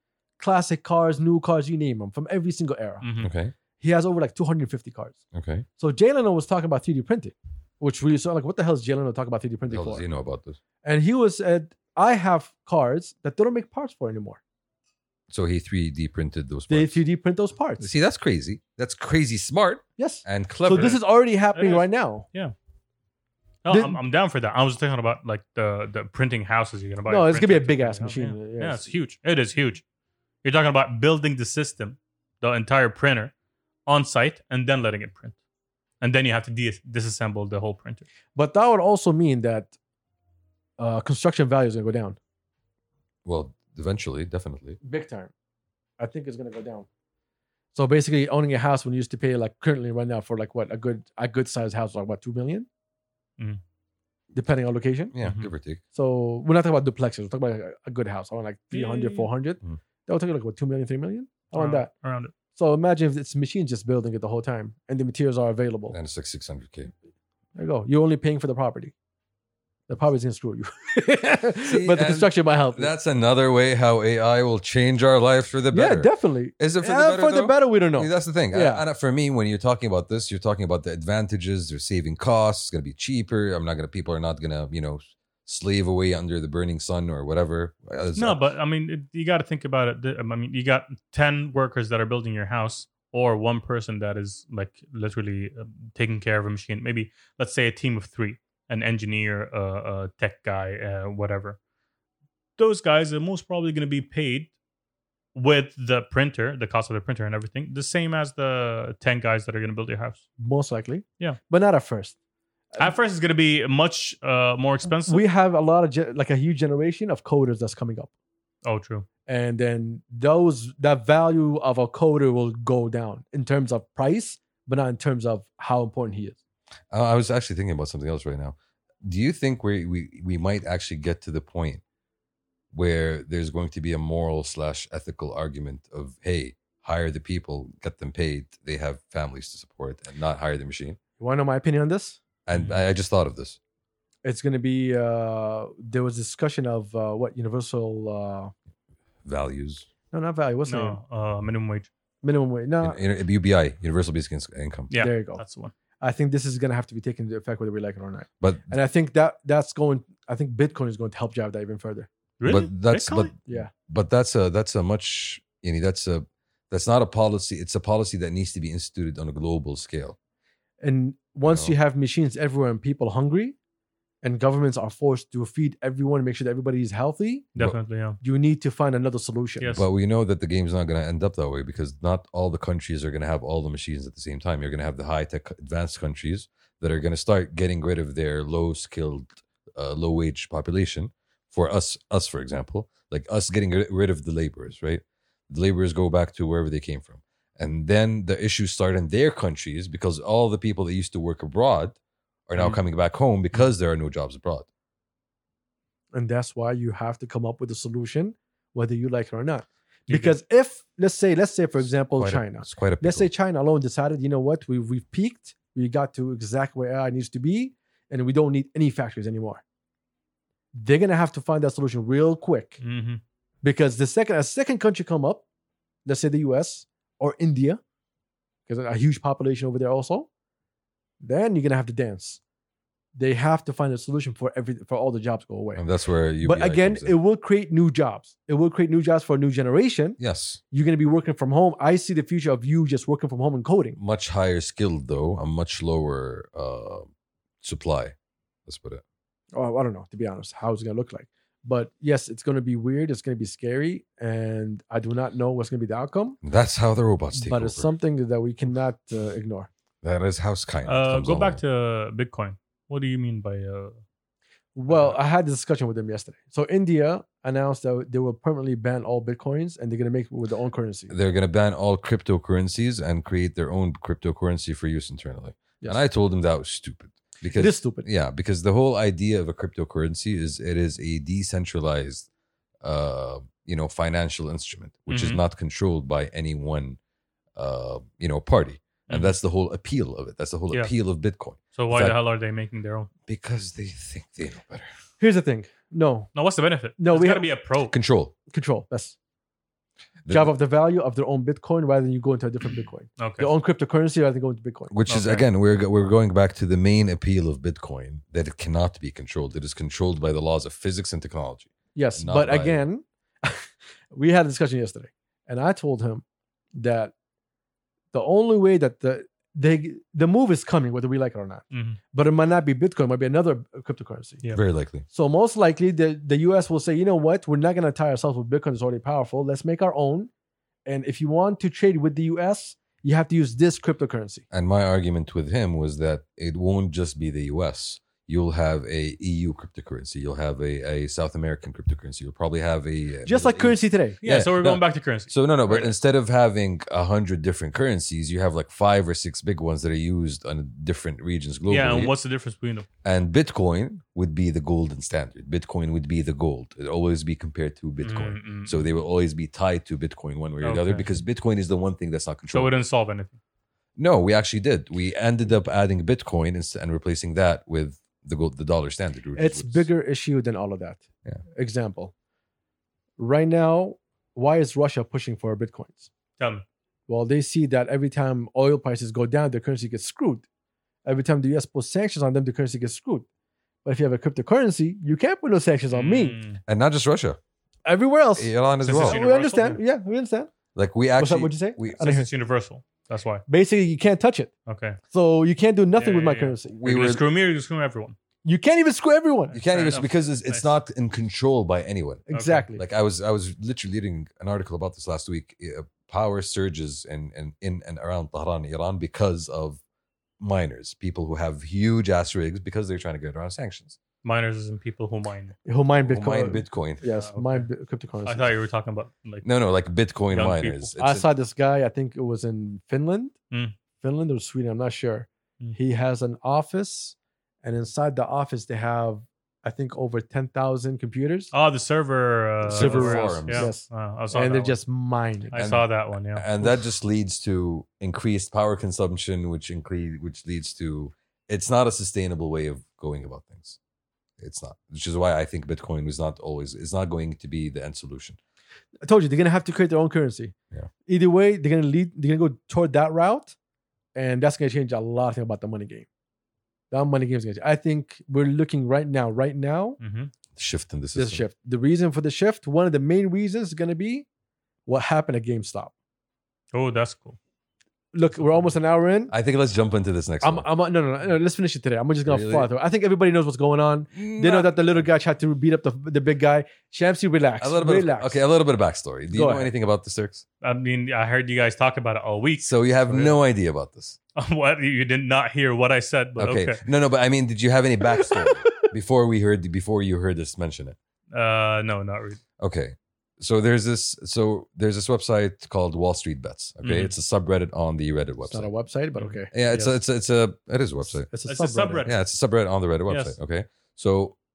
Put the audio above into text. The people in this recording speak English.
Classic cars, new cars, you name them, from every single era. Mhm. line. Okay, He has over like 250 cars. okay. So Jay Leno was talking about 3D printing, which really so like, what the hell is Jay Leno talking about 3D What the printing hell for? does he know about this? And he was said, I have cars that they don't make parts for anymore. So he 3D printed those They parts. 3D print those parts. See, that's crazy. That's crazy smart Yes. and So clever. this is already happening is. right now. No, Did- I'm, I'm down for that. I was thinking about like the the printing houses you're gonna buy. No, a it's gonna be a printer. big ass Yeah, machine. Yeah. Yeah, Yeah, it's- it's huge. It is huge. You're talking about building the system, the entire printer, on site, and then letting it print, and then you have to dis- disassemble the whole printer. But that would also mean that uh, construction value is going to go down. well, eventually, definitely. big time. I think it's gonna go down. So basically, owning a house when you used to pay like currently right now for like what a good a good sized house like what two million, Mm. Mhm. depending on location. Yeah, Mhm. give or take. So we're not talking about duplexes. We're talking about a, a good house. I want like 300, Yeah. 400. Mhm. That would take like what two million, three million. I want around, that. around it. So imagine if it's machines just building it the whole time and the materials are available. And it's like 600k. There you go. You're only paying for the property. The property's gonna screw you, but the and construction might help. you. That's another way how AI will change our lives for the yeah, better. definitely. Is it for Uh, the better? for the though? better, we don't know. I mean, that's the thing. Yeah. Yeah. And for me, when you're talking about this, you're talking about the advantages. They're saving costs. It's going to be cheaper. I'm not going to. People are not going to, you know, slave away under the burning sun or whatever. As- No, but I mean, it, you got to think about it. The- I mean, you got 10 workers that are building your house, or one person that is like literally uh, taking care of a machine. Maybe, let's say, a team of three an engineer, a, a tech guy, uh, whatever. Those guys are most probably going to be paid with the printer, the cost of the printer and everything, the same as the 10 guys that are going to build your house. Most likely. Yeah. but not at first. At first, it's going to be much uh, more expensive. we have a lot of ge- like a huge generation of coders that's coming up oh, true. and then those that value of a coder will go down in terms of price but not in terms of how important he is I I was actually thinking about something else right now. Do you think we we we might actually get to the point where there's going to be a moral slash ethical argument of hey, hire the people, get them paid, they have families to support, and not hire the machine? you want to know my opinion on this And I I just thought of this. It's gonna be. Uh, there was discussion of uh, what universal. Values. Uh, no, not value. What's the name? no, uh, minimum wage. Minimum wage. No, In- in- UBI, Universal Basic Ins- Income. Yeah. there you go. That's the one. I think this is gonna have to be taken into effect whether we like it or not. But And I think that that's going. I think Bitcoin is going to help drive that even further. Really? But that's Bitcoin? but Yeah. But that's a that's a much you know, that's a that's not a policy. It's a policy that needs to be instituted on a global scale. And once No. you have machines everywhere and people hungry, and governments are forced to feed everyone, make sure that everybody is healthy, definitely. Yeah. you need to find another solution. Yes. But we know that the game's not going to end up that way because not all the countries are going to have all the machines at the same time. You're going to have the high tech advanced countries that are going to start getting rid of their low skilled, uh, low wage population. For us, us for example, like us getting ri- rid of the laborers, right? The laborers go back to wherever they came from, and then the issues start in their countries because all the people that used to work abroad are now Mm-hmm. Mhm. coming back home because there are no jobs abroad. And that's why you have to come up with a solution, whether you like it or not. You did. Because if let's say, let's say for example, Quite a- China. it's quite a. Let's say pickle. China alone decided, you know what, we we've peaked, we got to exactly where AI needs to be, and we don't need any factories anymore. They're gonna have to find that solution real quick. hmm because the second a second country come up, let's say the U.S. or India, because a huge population over there also, then you're gonna have to dance. They have to find a solution for every for all the jobs go away. and that's where you. but again, it will create new jobs. It will create new jobs for a new generation. yes, You're gonna be working from home. I see the future of you just working from home and coding. much higher skilled though, a much lower uh, supply. Let's put it. Oh, I don't know to be honest, how it's gonna look like. But yes, it's gonna be weird. It's gonna be scary, and I do not know what's gonna be the outcome. That's how the robots take But over. it's something that we cannot uh, ignore. that is how kind Uh, go back to Bitcoin. What do you mean by uh, Well, Uh-huh. I had a discussion with them yesterday. So India announced that they will permanently ban all bitcoins and they're gonna make it with their own currency. They're gonna ban all cryptocurrencies and create their own cryptocurrency for use internally. Yes. And I told them that was stupid because it is stupid. yeah, because the whole idea of a cryptocurrency is it is a decentralized, uh, you know, financial instrument which is Mhm. not controlled by any one, uh, you know, party. And Mhm. that's the whole appeal of it. That's the whole Yeah. appeal of Bitcoin. so why That- the hell are they making their own? Because they think they know better. Here's the thing. No No, what's the benefit? No, There's we gotta have- be a pro. Control. control. That's The- job of the value of their own Bitcoin rather than you go into a different Bitcoin. Okay. Their own cryptocurrency rather than going to Bitcoin. which is Okay. again we're go- we're going back to the main appeal of Bitcoin that it cannot be controlled. It is controlled by the laws of physics and technology. Yes. Not but by- again, we had a discussion yesterday, and I told him that the only way that the they the move is coming, whether we like it or not. Mm-hmm. Mhm. But it might not be Bitcoin, it might be another cryptocurrency. Yeah. Very likely. So most likely the, the US will say, you know what, we're not gonna tie ourselves with Bitcoin, it's already powerful. Let's make our own. And if you want to trade with the US, you have to use this cryptocurrency. And my argument with him was that it won't just be the U.S. You'll have a EU cryptocurrency. You'll have a, a South American cryptocurrency. You'll probably have a uh, Just like Middle East- currency today. yeah, yeah, so we're no. going back to currency. So no, no. But Right. instead of having a hundred different currencies, you have like five or six big ones that are used on different regions globally. yeah, and what's the difference between them? and Bitcoin would be the golden standard. Bitcoin would be the gold. It'd always be compared to Bitcoin. Mm, mm, Mm-hmm. So they will always be tied to Bitcoin one way or the other Okay. because Bitcoin is the one thing that's not so controlled. it didn't solve anything. no, we actually did. We ended up adding Bitcoin inst- and replacing that with the gold, the dollar standard. which is It's what's- bigger issue than all of that. Yeah. Example. Right now, why is Russia pushing for bitcoins? Tell me. Well, they see that every time oil prices go down, the currency gets screwed. Every time the US puts sanctions on them, the currency gets screwed. But if you have a cryptocurrency, you can't put no sanctions on me. Mm. and not just Russia, Everywhere else. Iran as This is well. It's we universal, understand. Yeah, we understand. Like we What's actually, up? What'd you say? we I didn't Since it's universal, that's why. basically you can't touch it. Okay. So you can't do nothing with Yeah, yeah, my yeah. currency. we you were. can screw me or you can screw everyone. You can't even screw everyone. You can't Fair even enough. because it's, it's Nice. not in control by anyone. Exactly. Like I was, I was literally reading an article about this last week. Uh, Power surges in, in in and around Tehran, Iran, because of miners, people who have huge ass rigs, because they're trying to get around sanctions. Miners and people who mine. who mine Who Bitcoin? Mine Bitcoin. Yes, Ah, okay. mine bi- cryptocurrency. I I, thought you were talking about like No, no, like Bitcoin Young miners. It's a- saw this guy. I think it was in Finland, Mm. Finland or Sweden. I'm not sure. Mm. He has an office, and inside the office they have, I think, over ten thousand computers, oh the server uh, Server forums. Yeah. Yes. Uh, I saw and that they're one. just mining. I And- saw that one. Yeah. and that just leads to increased power consumption, which increase, which leads to it's not a sustainable way of going about things. It's not, which is why I think Bitcoin was not always is not going to be the end solution. I told you they're gonna have to create their own currency. Yeah. Either way, they're gonna lead. They're gonna go toward that route, and that's gonna change a lot of things about the money game. That money game is gonna. Change. I think we're looking right now. Right now, Mm-hmm. The shift in the system. this shift. The reason for the shift, one of the main reasons, is gonna be what happened at GameStop. Oh, that's cool. Look, we're almost an hour in. I think let's jump into this next I'm, one. I'm no, no, no, no. Let's finish it today. I'm just gonna Really? fly through. I think everybody knows what's going on. They know Not- that the little guy tried to beat up the, the big guy. Shamsi, relax. a little bit. relax. Of, okay, a little bit of backstory. Do you Go know ahead. anything about the Turks? I mean, I heard you guys talk about it all week. So you have Really? no idea about this. what you did not hear what I said, but okay. Okay. No, no, but I mean, did you have any backstory before we heard before you heard us mention it? Uh, no, not really. Okay. So there's this so there's this website called Wall Street Bets. Okay. Mhm. It's a subreddit on the Reddit Mm-hmm. It's not a website. website, but okay. Yeah, it's Yeah. a it's a it's a it is a Mm-hmm. website. It's It's a subreddit. Yeah, it's a subreddit on the Reddit website. Yes. Okay. So